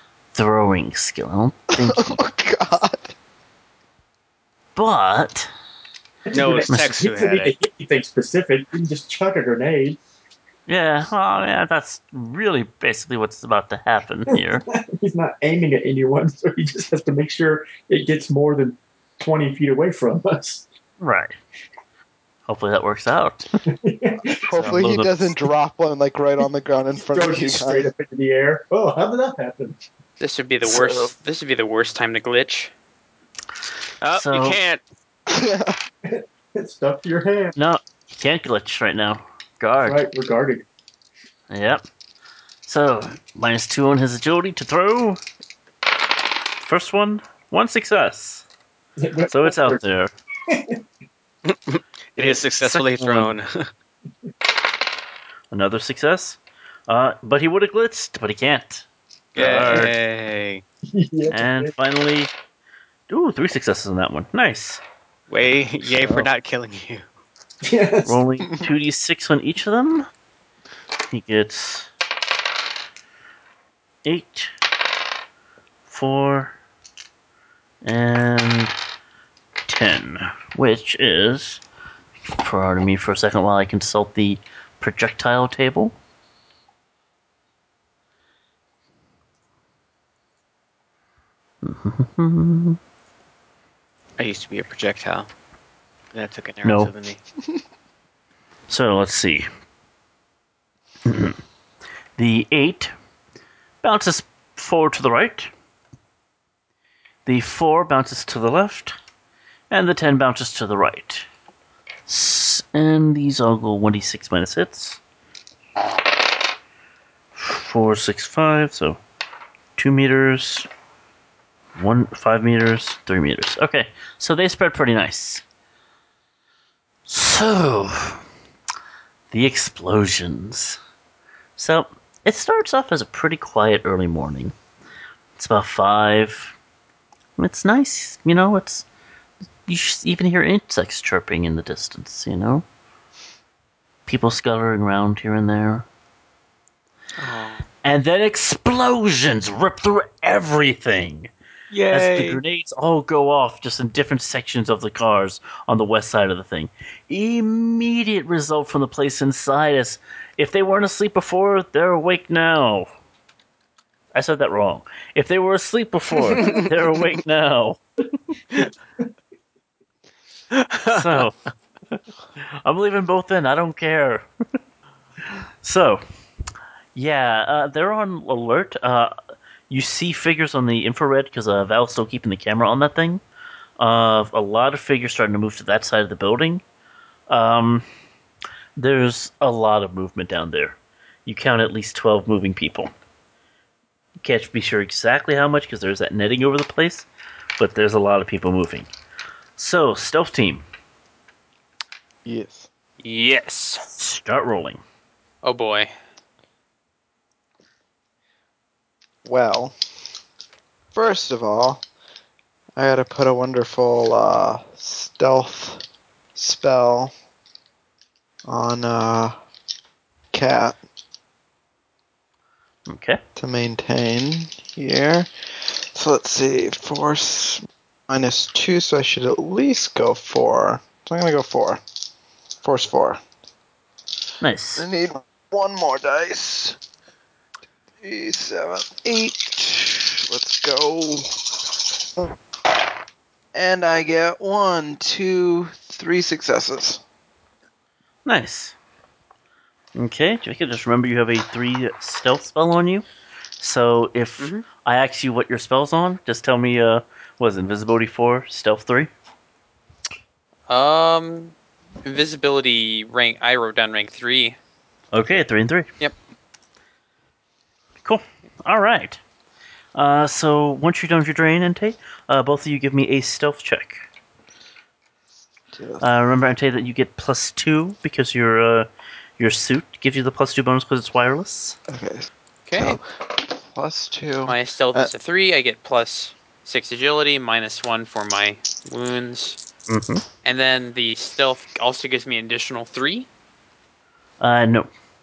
throwing skill. I don't think, he- Oh God! but No, it's Grenade- text He who doesn't had need to it. hit anything specific. You can just chuck a grenade. yeah, well, yeah, that's really basically what's about to happen here. He's not aiming at anyone, so he just has to make sure it gets more than twenty feet away from us. right. Hopefully that works out. Hopefully he little- doesn't drop one like right on the ground in front Throws of you you straight guys. up into the air. Oh, how did that happen? This would be the So- worst. This would be the worst time to glitch. Oh, So- you can't. It stuck to your hand. No, you can't glitch right now. Guard. Right, regarded. Yep. So, minus two on his agility to throw. First one, one success. So it's out there. It is successfully Second thrown. Another success. Uh, but he would have glitzed, but he can't. Guard. Yay. Yeah. And finally, ooh, three successes on that one. Nice. Way, yay So- for not killing you. Yes. Rolling 2d6 on each of them. He gets 8, 4, and 10, which is, pardon me for a second while I consult the projectile table. I used to be a projectile. That took an No. arrow to the knee. So let's see. the 8 bounces forward to the right. The 4 bounces to the left. And the 10 bounces to the right. S- And these all go 1d6 minus hits. 4, 6, 5, so 2 meters, 1, 5 meters, 3 meters. Okay, so they spread pretty nice. So, the explosions. So it starts off as a pretty quiet early morning. It's about five. It's nice, you know. It's you sh- even hear insects chirping in the distance, you know. People scuttling around here and there. And then explosions rip through everything as the grenades all go off just in different sections of the cars on the west side of the thing. Immediate result from the place inside us. If they weren't asleep before, they're awake now. I said that wrong. If they were asleep before, they're awake now. so, I'm leaving both in. I don't care. so, yeah, uh, they're on alert. Uh, you see figures on the infrared because uh, Val's still keeping the camera on that thing. Uh, a lot of figures starting to move to that side of the building. Um, there's a lot of movement down there. You count at least 12 moving people. You can't be sure exactly how much because there's that netting over the place, but there's a lot of people moving. So, stealth team, Yes. Yes. start rolling. Oh boy. Well, first of all, I gotta put a wonderful uh, stealth spell on uh, Cat Okay. to maintain here. So let's see, force minus two, so I should at least go four. So I'm gonna go four. Force four. Nice. I need one more dice. Three, seven, eight. Let's go. And I get one, two, three successes. Nice. Okay, Jacob, just remember you have a three stealth spell on you. So if I ask you what your spell's on, just tell me uh was invisibility four, stealth three? Um, invisibility rank. I wrote down rank three. Okay, three and three. Yep. Cool. Alright. Uh so once you're done with your drain intake, uh both of you give me a stealth check. Uh, remember, I tell you that you get plus two because your uh, your suit gives you the plus two bonus because it's wireless. Okay, Okay. plus two. My stealth Uh, is a three. I get plus six agility, minus one for my wounds, Mm-hmm. and then the stealth also gives me an additional three. Uh, no,